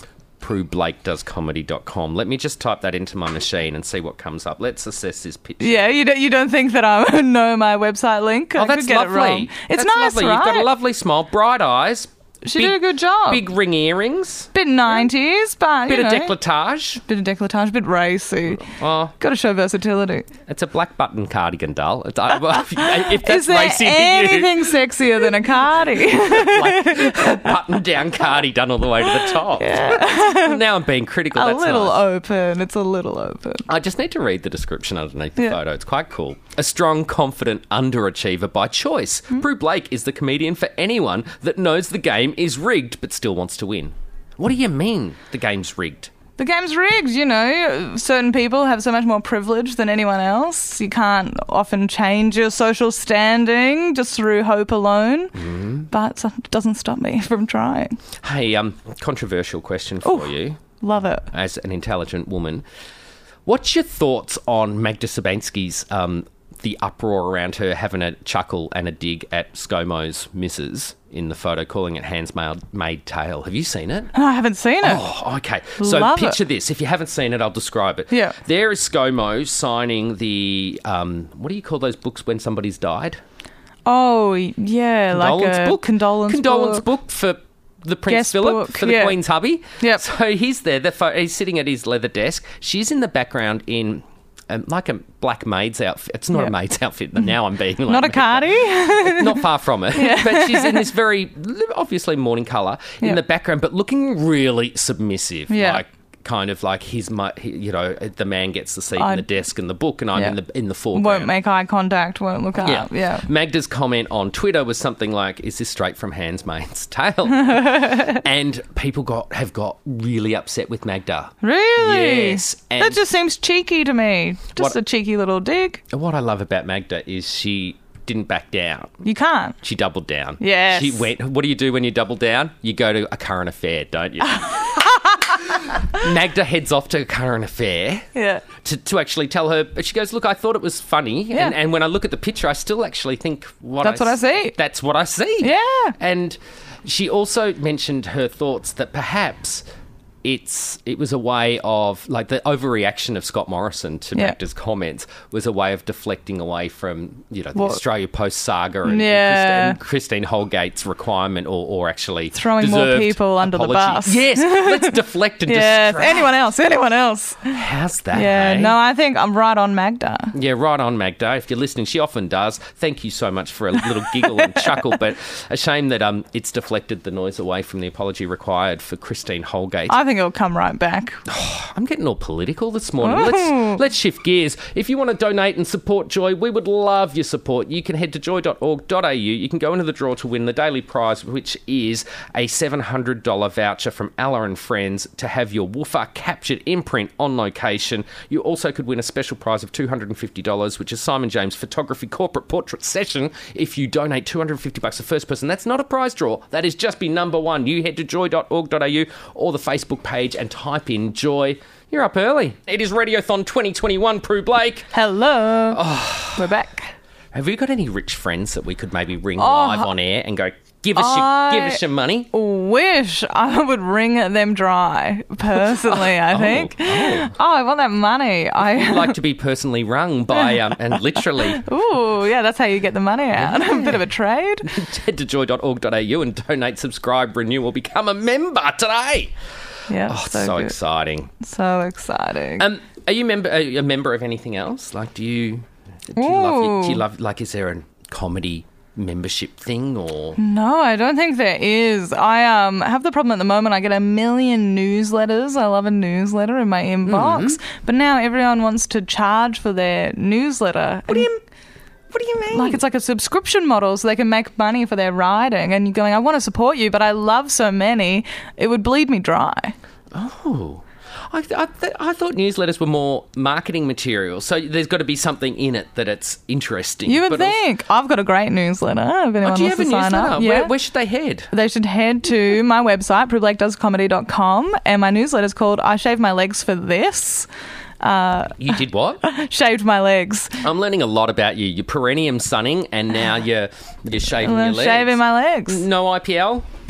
PrueBlakeDoesComedy.com. Let me just type that into my machine and see what comes up. Let's assess this picture. Yeah, you don't, you don't think that I know my website link? Oh, I that's could get lovely. it wrong. That's It's nice, lovely. right? You've got a lovely smile, bright eyes. She did a good job. Big ring earrings. bit 90s, but, Bit you of know, decolletage. Bit of decolletage, bit racy. Oh, Got to show versatility. It's a black button cardigan, doll. It's, I, well, if that's Is there racy to anything sexier than a cardi? you, like, button down cardi done all the way to the top. now I'm being critical. a that's little nice. open. It's a little open. I just need to read the description underneath the Yeah. photo. It's quite cool. A strong, confident underachiever by choice. Brew Blake is the comedian for anyone that knows the game is rigged but still wants to win. What do you mean the game's rigged? The game's rigged, you know. Certain people have so much more privilege than anyone else. You can't often change your social standing just through hope alone. Mm-hmm. But it doesn't stop me from trying. Hey, um, controversial question for you. Love it. as an intelligent woman. What's your thoughts on Magda Sabansky's um, the uproar around her having a chuckle and a dig at ScoMo's missus in the photo, calling it hands made, made tail? Have you seen it? No, I haven't seen it. Oh, okay. So Love it. picture this. If you haven't seen it, I'll describe it. Yeah. There is ScoMo signing the um, what do you call those books when somebody's died? Oh, yeah, condolence like a book. condolence, condolence book. book. for the Prince Guest Philip book, for the yeah. Queen's hubby. Yep. So he's there. The pho- he's sitting at his leather desk. She's in the background in. Um, like a black maid's outfit. It's not a Yeah. maid's outfit. but Now I'm being like Not a cardi. not far from it. but she's in this very obviously morning colour in Yeah. the background, but looking really submissive. Yeah. Like kind of like he's my, he- you know, the man gets the seat I- and the desk and the book, and I'm Yeah. in the in the foreground. won't make eye contact, won't look Yeah. up. Yeah. Magda's comment on Twitter was something like, "Is this straight from Handmaid's Tale?" and people got have got really upset with Magda. Really? Yes, that and- just seems cheeky to me. Just What- a cheeky little dig. What I love about Magda is she didn't back down. You can't. She doubled down. Yes. She went. What do you do when you double down? You go to a current affair, don't you? Magda heads off to a current affair. Yeah. to, to actually tell her. But she goes, "Look, I thought it was funny, and, Yeah. and when I look at the picture, I still actually think what That's what I s- see. That's what I see." Yeah. And she also mentioned her thoughts that perhaps it's it was a way of like the overreaction of Scott Morrison to Yeah. Magda's comments was a way of deflecting away from you know the What- Australia Post saga and, Yeah. Christine, Christine Holgate's requirement or, or actually Throwing more deserved people under the apology. bus. Yes, let's deflect and Yeah. distract. Anyone else? Anyone else? How's that? Yeah. eh? No, I think I'm right on Magda. Yeah, right on, Magda. If you're listening, she often does. Thank you so much for a little giggle and chuckle, but a shame that um, it's deflected the noise away from the apology required for Christine Holgate. I think it'll come right back. I'm getting all political this morning. Let's let's shift gears. If you want to donate and support Joy, we would love your support. You can head to joy.org.au. You can go into the draw to win the daily prize, which is a $700 voucher from Allah and Friends to have your woofer captured in print on location. You also could win a special prize of $250, which is Simon James Photography Corporate Portrait Session. If you donate 250 bucks to first person, that's not a prize draw. That is just be number one. You head to joy.org.au or the Facebook page and type in Joy. You're up early. It is Radiothon 2021, Prue Blake. Hello. We're back. Have we got any rich friends that we could maybe ring live on air and go, give us, Oh, I- your, give us your money? Wish I would wring them dry, personally, I think. Oh, I want that money. I. like to be personally rung by, um, and literally, Ooh, yeah, that's how you get the money out. A bit of a trade. head to joy.org.au and donate, subscribe, renew, or become a member today. Yeah, Oh, it's so so good. exciting. So exciting. Um, Are you member are you a member of anything else? Like, do you do you, love, your- do you Ooh. love like is there a comedy membership thing or No, I don't think there is. I um have the problem at the moment. I get a million newsletters. I love a newsletter in my inbox, Mm-hmm. but now everyone wants to charge for their newsletter. What do you? what do you mean? Like it's like a subscription model, so they can make money for their writing. And you're going, I want to support you, but I love so many, it would bleed me dry. Oh. I, I, th- I thought newsletters were more marketing material, so there's got to be something in it that it's interesting. You would but also- think I've got a great newsletter. If anyone Oh, do you wants have a to sign newsletter? up, Where, where should they head? they should head to my website, privilegeddoescomedy.com, and my newsletter is called I Shave My Legs for This. You did what? Shaved my legs. I'm learning a lot about you. You're perennium sunning, and now you're you're shaving your I'm legs. shaving my legs. Mm. no IPL.